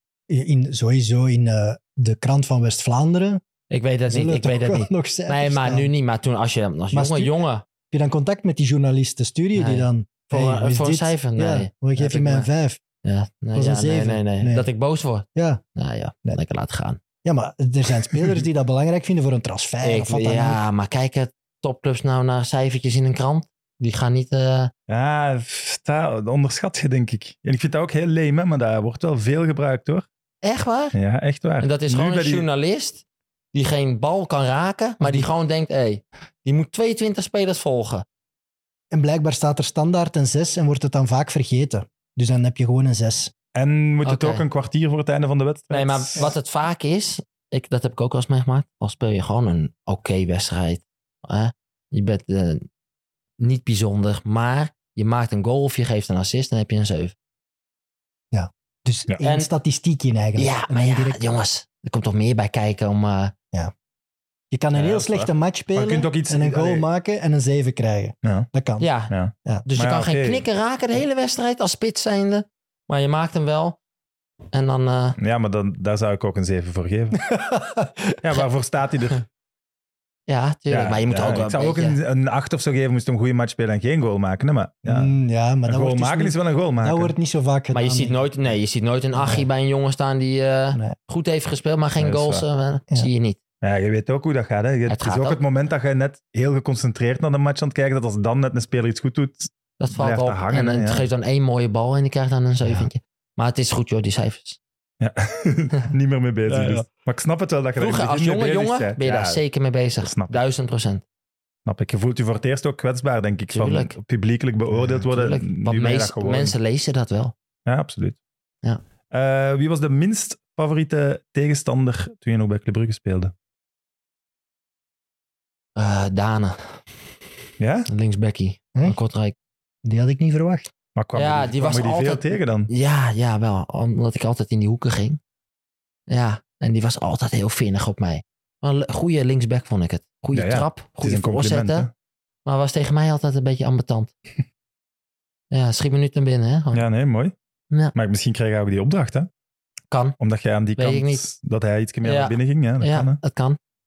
In, sowieso in eh, de krant van West-Vlaanderen. Ik weet dat niet, zullen ik weet toch dat wel niet. Nog cijfers Nee, maar staan. nu niet. Maar toen als je als Maar jongen, stu- jongen. Heb je dan contact met die journalisten? Stuur je Nee. die dan? Voor, Hey, eh, wist voor een dit? cijfer? Nee. Ja, dan Heb geef je ik mij een maar. vijf. Ja, nee, Was ja, een nee, zeven. nee, nee, Nee. Dat ik boos word. Ja. Nou ja, lekker laten gaan. Ja, maar er zijn spelers die dat belangrijk vinden voor een transfer Ik- of wat dan ook. ja, maar kijken topclubs nou naar cijfertjes in een krant? Die gaan niet... eh, Ja, pff, dat onderschat je, denk ik. En ik vind dat ook heel leem, hè, maar dat wordt wel veel gebruikt, hoor. echt waar? Ja, echt waar. En dat is Nu gewoon bij een die- Mhm. journalist die geen bal kan raken, maar die gewoon denkt, hé, die moet 22 spelers volgen. En blijkbaar staat er standaard een 6 en wordt het dan vaak vergeten. Dus dan heb je gewoon een 6. En moet het Oké. ook een kwartier voor het einde van de wedstrijd? Nee, maar wat het vaak is, ik, dat heb ik ook wel eens meegemaakt, al speel je gewoon een oké wedstrijd. hè? Je bent eh, niet bijzonder, maar je maakt een goal of je geeft een assist, dan heb je een 7. Dus Ja. één En- statistiek in eigenlijk. Ja, En maar dan ja, direct- jongens, er komt toch meer bij kijken om... eh, Je kan een Ja, heel dat is slechte waar. match je spelen kunt ook iets- en een goal Allee. maken en een 7 krijgen. Ja. Dat kan. ja. Ja. Ja. Dus Maar je ja, kan geen oké. knikken raken de hele wedstrijd als spits zijnde, maar je maakt hem wel. En dan... eh, Ja, maar dan, daar zou ik ook een 7 voor geven. ja, waarvoor staat hij er? ja, tuurlijk, Ja, maar je moet ja, ook wel Ik zou een ook beetje- een, een 8 of zo geven, moest hij een goede match spelen en geen goal maken. Hè? Maar, ja. Mm, ja, maar een dat goal wordt, dus maken niet, is wel een goal maken. dat wordt niet zo vaak gedaan. Maar je ziet, denk ik. nooit, nee, je ziet nooit een achie Nee. bij een jongen staan die eh, Nee. goed heeft gespeeld, maar geen Nee, dat is goals. eh, Zie je niet. Ja, je weet ook hoe dat gaat. Hè? Je- Het, Het is gaat ook ook. het moment dat je net heel geconcentreerd naar de match aan het kijken, dat als dan net een speler iets goed doet, Dat valt Blijft op. daar hangen, en dan- hè, het ja. geeft dan één mooie bal en die krijgt dan een zeventje. Maar het is goed joh, die cijfers. niet meer mee bezig Ja, ja. is. Maar ik snap het wel dat je er in het Vroeger als begin mee jonge bezig jongen bent. ben je Ja, daar zeker mee bezig. dat snap ik. Duizend procent. Snap ik. Je voelt je voor het eerst ook kwetsbaar, denk ik. Van Tuurlijk. publiekelijk beoordeeld worden. Tuurlijk, Nu Want ben je meest- dat gewoon. mensen lezen dat wel. Ja, absoluut. Ja. Eh, wie was de minst favoriete tegenstander toen je nog bij Club Brugge speelde? Eh Dane, Ja? linksbackie, Hm? van Kortrijk. Die had ik niet verwacht. Maar kwam Ja, die, die kwam was je die altijd- veel tegen dan? Ja, ja, wel. Omdat ik altijd in die hoeken ging. Ja, en die was altijd heel vinnig op mij. Maar een goede linksback vond ik het. Goede Ja, ja. trap, Het is goede een compliment, voorzetten. hè? Maar was tegen mij altijd een beetje ambetant. ja, schiet me nu ten binnen, hè? Ja, nee, mooi. Ja. Maar misschien kreeg hij ook die opdracht, hè? Kan. Omdat jij aan die Weet ik kant, niet. dat hij iets meer Ja. naar binnen ging. Ja, dat ja, kan, hè? dat kan.